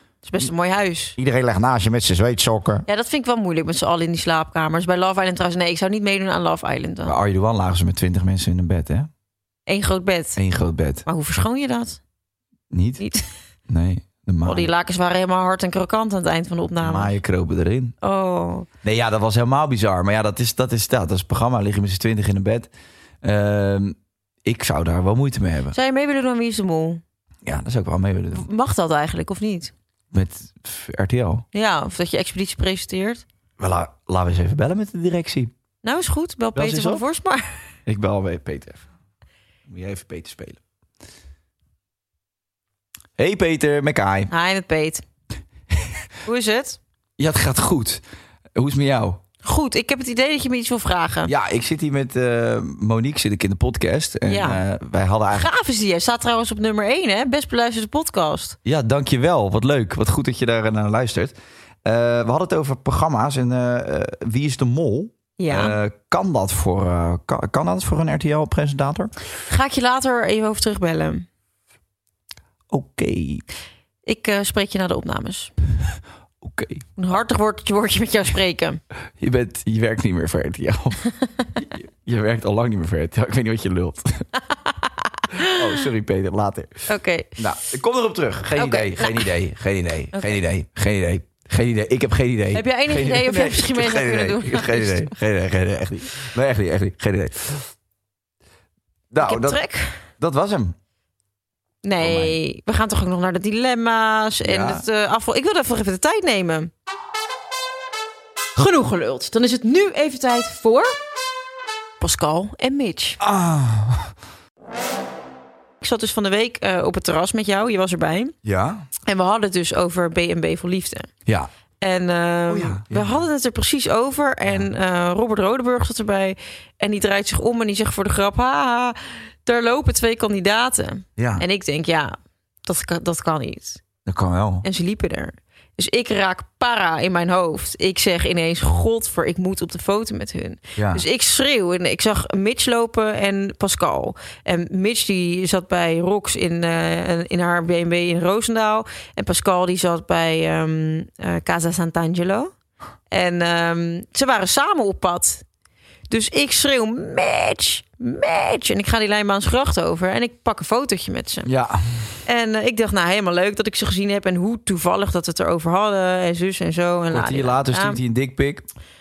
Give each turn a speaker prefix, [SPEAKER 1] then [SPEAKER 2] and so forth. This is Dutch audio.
[SPEAKER 1] is best een mooi huis.
[SPEAKER 2] Iedereen legt naast je met zijn zweetsokken.
[SPEAKER 1] Ja, dat vind ik wel moeilijk met z'n allen in die slaapkamers. Bij Love Island trouwens, nee, ik zou niet meedoen aan Love Island
[SPEAKER 2] Bij
[SPEAKER 1] dan.
[SPEAKER 2] Arjen Duan lagen ze met twintig mensen in een bed, hè?
[SPEAKER 1] Eén groot bed.
[SPEAKER 2] Eén groot bed.
[SPEAKER 1] Maar hoe verschoon je dat?
[SPEAKER 2] Niet?
[SPEAKER 1] Niet.
[SPEAKER 2] Nee. De
[SPEAKER 1] Al die
[SPEAKER 2] maaien,
[SPEAKER 1] lakens waren helemaal hard en krokant aan het eind van de
[SPEAKER 2] de
[SPEAKER 1] opname.
[SPEAKER 2] maaien kropen erin.
[SPEAKER 1] Oh.
[SPEAKER 2] Nee, ja, dat was helemaal bizar. Maar ja, dat is dat. Is, dat, dat is het programma. Liggen met z'n twintig in een bed. Ehm, ik zou daar wel moeite mee hebben.
[SPEAKER 1] Zou je mee willen doen aan Wie is de Mol?
[SPEAKER 2] Ja, dat zou ik wel mee willen doen.
[SPEAKER 1] Mag dat eigenlijk, of niet?
[SPEAKER 2] Met RTL.
[SPEAKER 1] Ja, of dat je expeditie presenteert.
[SPEAKER 2] Maar la- laten we eens even bellen met de directie.
[SPEAKER 1] Nou is goed, bel
[SPEAKER 2] Bel ze
[SPEAKER 1] Peter
[SPEAKER 2] eens
[SPEAKER 1] van
[SPEAKER 2] op.
[SPEAKER 1] Vorst maar.
[SPEAKER 2] Ik bel bij Peter even. Moet jij even Peter spelen. Hey Peter, met Kai.
[SPEAKER 1] Hi met Peet. Hoe is het?
[SPEAKER 2] Ja, het gaat goed. Hoe is het met jou?
[SPEAKER 1] Goed, ik heb het idee dat je me iets wil vragen.
[SPEAKER 2] Ja, ik zit hier met eh, Monique, zit ik in de podcast. En
[SPEAKER 1] Ja.
[SPEAKER 2] eh, wij hadden eigenlijk...
[SPEAKER 1] Gaaf is die. Hij staat trouwens op nummer 1, hè? Best beluisterde podcast.
[SPEAKER 2] Ja, dankjewel. Wat leuk. Wat goed dat je daar naar luistert. Eh, we hadden het over programma's en eh, eh, Wie is de Mol?
[SPEAKER 1] Ja.
[SPEAKER 2] Eh, kan, dat voor, eh, kan, kan dat voor een RTL-presentator?
[SPEAKER 1] Ga ik je later even over terugbellen.
[SPEAKER 2] Oké,
[SPEAKER 1] Ik eh, spreek je na de opnames.
[SPEAKER 2] oké.
[SPEAKER 1] Een hartig woordje, woordje met jou spreken.
[SPEAKER 2] Je, bent, je werkt niet meer voor RTL. je, je werkt al lang niet meer voor RTL. Ik weet niet wat je lult. oh, sorry Peter, later.
[SPEAKER 1] Oké.
[SPEAKER 2] Nou, ik kom erop terug. Geen
[SPEAKER 1] Oké,
[SPEAKER 2] idee,
[SPEAKER 1] nou.
[SPEAKER 2] geen idee, geen idee, geen idee, geen idee. Geen idee, ik heb geen idee.
[SPEAKER 1] Heb jij enig
[SPEAKER 2] Geen
[SPEAKER 1] idee of jij
[SPEAKER 2] Nee,
[SPEAKER 1] misschien
[SPEAKER 2] ik heb
[SPEAKER 1] mee zou
[SPEAKER 2] geen
[SPEAKER 1] kunnen
[SPEAKER 2] idee.
[SPEAKER 1] doen?
[SPEAKER 2] Ik heb geen idee, geen idee, geen idee, echt niet. Nee, echt niet, echt niet, geen idee.
[SPEAKER 1] ik
[SPEAKER 2] Nou,
[SPEAKER 1] heb
[SPEAKER 2] dat,
[SPEAKER 1] trek.
[SPEAKER 2] dat was hem.
[SPEAKER 1] Nee, we gaan toch ook nog naar de dilemma's en
[SPEAKER 2] Ja.
[SPEAKER 1] het eh afval. Ik wil even, even de tijd nemen. Genoeg geluld. Dan is het nu even tijd voor Pascal en Mitch.
[SPEAKER 2] Ah.
[SPEAKER 1] Ik zat dus van de week eh, op het terras met jou. Je was erbij.
[SPEAKER 2] Ja?
[SPEAKER 1] En we hadden het dus over B&B voor liefde.
[SPEAKER 2] Ja.
[SPEAKER 1] En ehm,
[SPEAKER 2] Oh ja,
[SPEAKER 1] we
[SPEAKER 2] ja.
[SPEAKER 1] hadden het er precies over. En eh, Robert Rodenburg zat erbij. En die draait zich om en die zegt voor de grap... Haha, daar lopen twee kandidaten.
[SPEAKER 2] Ja,
[SPEAKER 1] En ik denk, ja, dat kan, dat kan niet.
[SPEAKER 2] dat kan wel.
[SPEAKER 1] En ze liepen er. Dus ik raak para in mijn hoofd. Ik zeg ineens, godver, ik moet op de foto met hun.
[SPEAKER 2] Ja.
[SPEAKER 1] Dus ik schreeuw en ik zag Mitch lopen en Pascal. En Mitch die zat bij Rox in, eh, in haar BMW in Roosendaal. En Pascal die zat bij ehm, eh, Casa Sant'Angelo. En ehm, ze waren samen op pad. Dus ik schreeuw, Mitch, Mitch. En ik ga die Leijmaansgracht over en ik pak een fotootje met ze.
[SPEAKER 2] Ja.
[SPEAKER 1] En eh, ik dacht, nou, helemaal leuk dat ik ze gezien heb. En hoe toevallig dat we het erover hadden. En zus en zo. En
[SPEAKER 2] Kwartier
[SPEAKER 1] ladila.
[SPEAKER 2] later
[SPEAKER 1] Ah,
[SPEAKER 2] stuurt hij een dikpik.